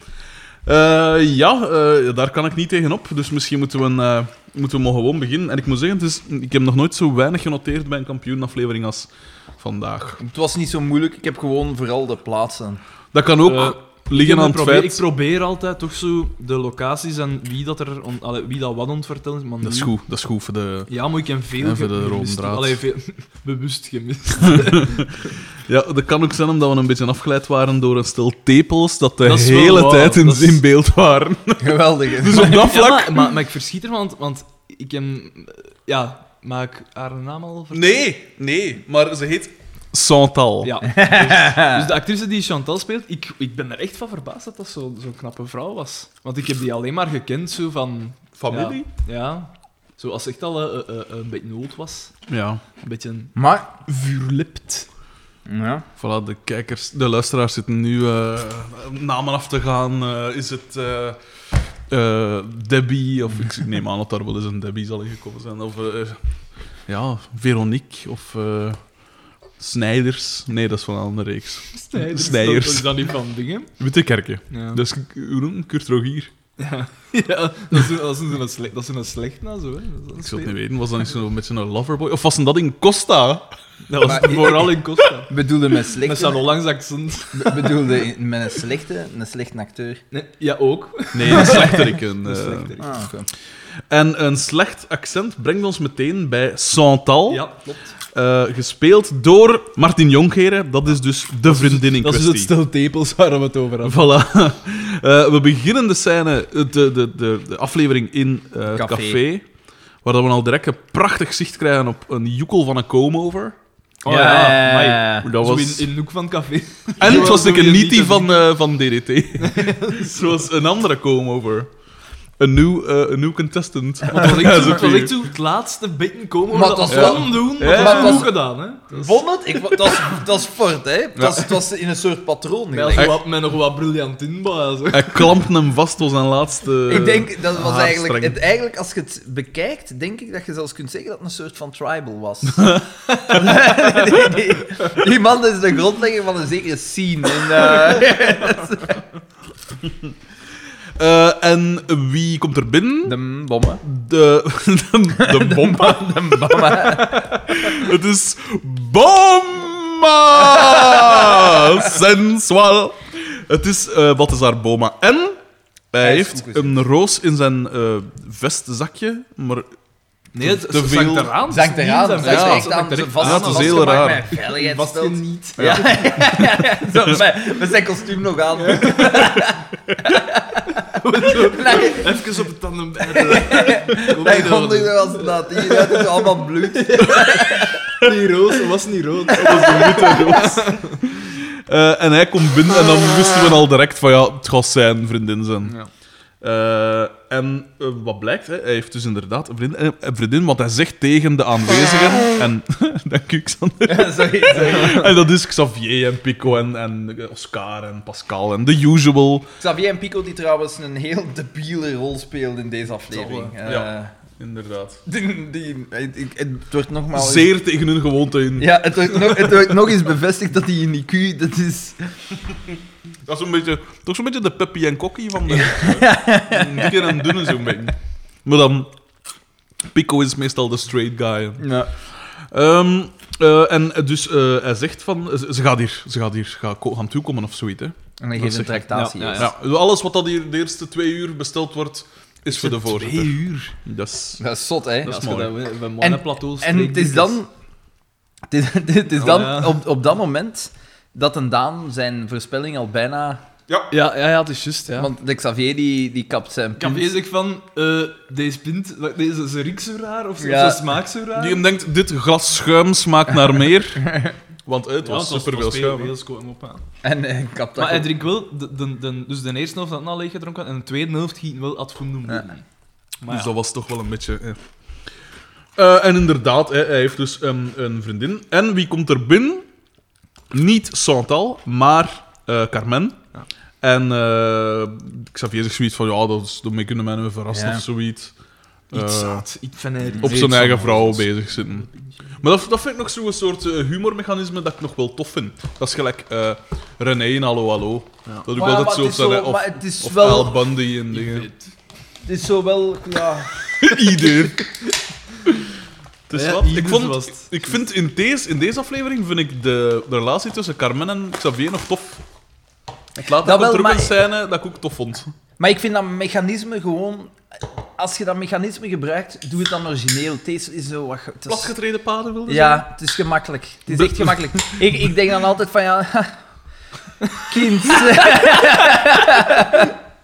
Eh, ja, eh, daar kan ik niet tegenop. Dus misschien moeten we, een, eh, moeten we maar gewoon beginnen. En ik moet zeggen, het is, ik heb nog nooit zo weinig genoteerd bij een kampioenaflevering als vandaag. Het was niet zo moeilijk, ik heb gewoon vooral de plaatsen. Dat kan ook Eh, Ik liggen heb aan het geprobeerd- feit... Ik probeer altijd toch zo de locaties en wie dat, er on- allee, wie dat wat aan het vertellen is. Maar Dat is nu- goed, dat is goed voor de... Ja, maar ik heb veel En voor de gemist. rode draad. Allee, veel, bewust gemist. Ja, dat kan ook zijn omdat we een beetje afgeleid waren door een stel tepels dat de Dat is wel hele waar, tijd in, dat is- in beeld waren. Geweldig. hè? Dus op dat vlak... Ja, maar, maar, maar ik verschiet ervan, want, want ik heb... Ja, maak haar naam al verteld? Nee, nee, maar ze heet... Santal. Ja. Dus, dus de actrice die Chantal speelt, ik, ik ben er echt van verbaasd dat dat zo- zo'n knappe vrouw was. Want ik heb die alleen maar gekend zo van... Familie? Ja, ja. Zo als ze echt al eh, eh, eh, een beetje oud was. ja. Een beetje Maar, vuurlipt. ja. Voilà, de kijkers, de luisteraars zitten nu eh, namen af te gaan. Eh, is het eh, eh, Debbie? Of ik neem aan dat daar wel eens een Debbie zal ingekomen zijn. Of eh, ja, Veronique of eh, Snijders. Nee, dat is van een andere reeks. Snijders. Snijders. Dat is dan niet van dingen. Witte Kerken. Ja. Dat is Dus, hoe noemt hem? Kurt Rogier. Ja, ja dat is, dat is een slecht, dat is een slecht na zo. Hè. Dat is Ik zou het niet weten. Was dat niet zo'n beetje een loverboy? Of was dat in Costa? Dat was Maar- vooral in Costa. Bedoelde met Met zijn slechte, onlangs accent. be- bedoelde in- met een slechte, een slechte acteur. Nee, ja, ook. Nee, een slechterik. Een, Dat is eh. slechter. Ah, oké. En een slecht accent brengt ons meteen bij Santal. Ja, klopt. Eh, gespeeld door Martin Jonkeren. Dat is dus de vriendin in Dat is kwestie. het stel tepels waar we het over hebben. Voilà. Eh, we beginnen de scène, eh, de, de, de, de aflevering in eh, het Café. café. Waar dat we al direct een prachtig zicht krijgen op een joekel van een comb-over. Oh ja, amai. Dat Zo was... in, in Noek van het Café. En het was Zo een keer weer niet die niet van, eh, van DDT. Het was een andere comb-over. Een nieuw, eh, een nieuw contestant. Want dat was echt zo- Ja, dat was zo- echt zo het laatste beetje komen Maar dat dat we was- konden doen, Ja. maar Maar dat dat hebben we was- ook gedaan. Hè. Dat is- Vond het? Ik, wa- dat, is, dat is fort, hè? Dat, is, dat is in een soort patroon. Met, gelegd. nog wat, met nog wat briljant inbouw. Zo. Hij klampte hem vast tot zijn laatste. Ik denk, dat was haarstreng. eigenlijk, het, eigenlijk, als je het bekijkt, denk ik dat je zelfs kunt zeggen dat het een soort van tribal was. die, die, die man is de grondlegger van een zekere scene. In, eh, Eh, en wie komt er binnen? de bommen. De, de, de bom. De bommen. Het is Boma! Sensual. Het is eh Balthazar Boma. En hij Hij is heeft goed gezien. een roos in zijn eh, vestzakje, maar Nee, het Te ze veel- zangt eraan. ze Zangt is eraan, niet zangt zijn echt vest, aan, zangt er ze echt vast- Ja, dat is aan. heel vastgemaakt raar. met veiligheid Was je stelt. niet. Ja, Zo, met, met zijn kostuum nog aan. Nee, Even op het tanden bijten. Kom Hij hier, komt er hoor. wel eens dat. Hier dat is allemaal bloed. Niet roos, dat was niet rood. dat was een witte roos. Eh, en hij komt binnen en dan wisten we al direct van ja, het gaat zijn vriendin zijn. Ja. Eh, en eh, wat blijkt, hè, hij heeft dus inderdaad een vriendin, eh, een vriendin, want hij zegt tegen de aanwezigen, en dank u Xander, Sorry, sorry. en dat is Xavier en Pico en, en Oscar en Pascal en The Usual. Xavier en Pico, die trouwens een heel debiele rol speelden in deze aflevering. Zal, eh, Eh, ja. Inderdaad. die, die, ik- ik- het wordt nogmaals... Zeer tegen hun gewoonte in. Ja, het wordt, nog, het wordt nog eens bevestigd dat die in IQ, dat is... Dat is een beetje, toch zo'n beetje de Peppy en Kokkie van de. Mm, Een dikke en dunne zo'n beetje. Maar dan. Pico is meestal de straight guy. Ja. Ehm, eh, en dus eh, hij zegt van. Ze, ze gaat hier, ze gaat hier ga, ko- gaan toekomen of zoiets. Hè. En dan Dat geeft is een echt- tractatie. ja, ja, eerst. Ja, alles wat dat hier de eerste twee uur besteld wordt, is voor de voorzitter. Twee uur. Dat is. Dat is zot, hè? Dat is Als je mooi. dat we- dus- we En- mannenplateaus En het is streekdikkers- dan... Het is, het is Oh, dan ja. op, op dat moment dat een Daan zijn voorspelling al bijna... Ja, ja, ja, het is juist. Ja. Want de Xavier die, die kapt zijn Ik kan punt. bezig van, eh, deze pint, wat- deze, ze riekt zo raar of ze, Ja. of ze smaakt zo raar. Die hem denkt: dit glas schuim smaakt naar meer. Want eh, het Ja, was het superveel het schuim. hè. Dus veel schuim op aan. En eh, kapt dat Maar hij ook. drinkt wel, de, de, de, dus de eerste helft had hij al leeg gedronken en de tweede helft ging wel ad fundum. Ja. binnen. Dus Maar ja. dat was toch wel een beetje. eh. Eh, en inderdaad, hè, hij heeft dus ehm, een vriendin. En wie komt er binnen? Niet Chantal, maar eh, Carmen. Ja. En eh, Xavier zegt zoiets van: ja, dat is, daarmee kunnen mensen me verrassen Ja. of zoiets. iets Eh, zaad. Ik vind hij op iets zijn eigen zaad. vrouw bezig zitten. Maar dat, dat vind ik nog zo'n soort eh, humormechanisme dat ik nog wel tof vind. Dat is gelijk eh, René in Hallo Hallo. Ja. Dat ik Maar ja, altijd maar zo het is zijn. hè, zo- Of, maar het is of wel... Al Bundy en Ik dingen. weet. Het is zo wel... Ja... Ieder. Het is Ja, wat. ieder Ik, vond, was het. ik vind in deze, in deze aflevering vind ik de, de relatie tussen Carmen en Xavier nog tof. Ik laat Dat dat ook wel, een maar- scène dat ik ook tof vond. Maar ik vind dat mechanisme gewoon... Als je dat mechanisme gebruikt, doe het dan origineel. Deze is zo... Wat, ge- het is- Platgetreden paden wilde ja, het is gemakkelijk. Het is echt gemakkelijk. Ik, ik denk dan altijd van, ja... Kind. zeggen?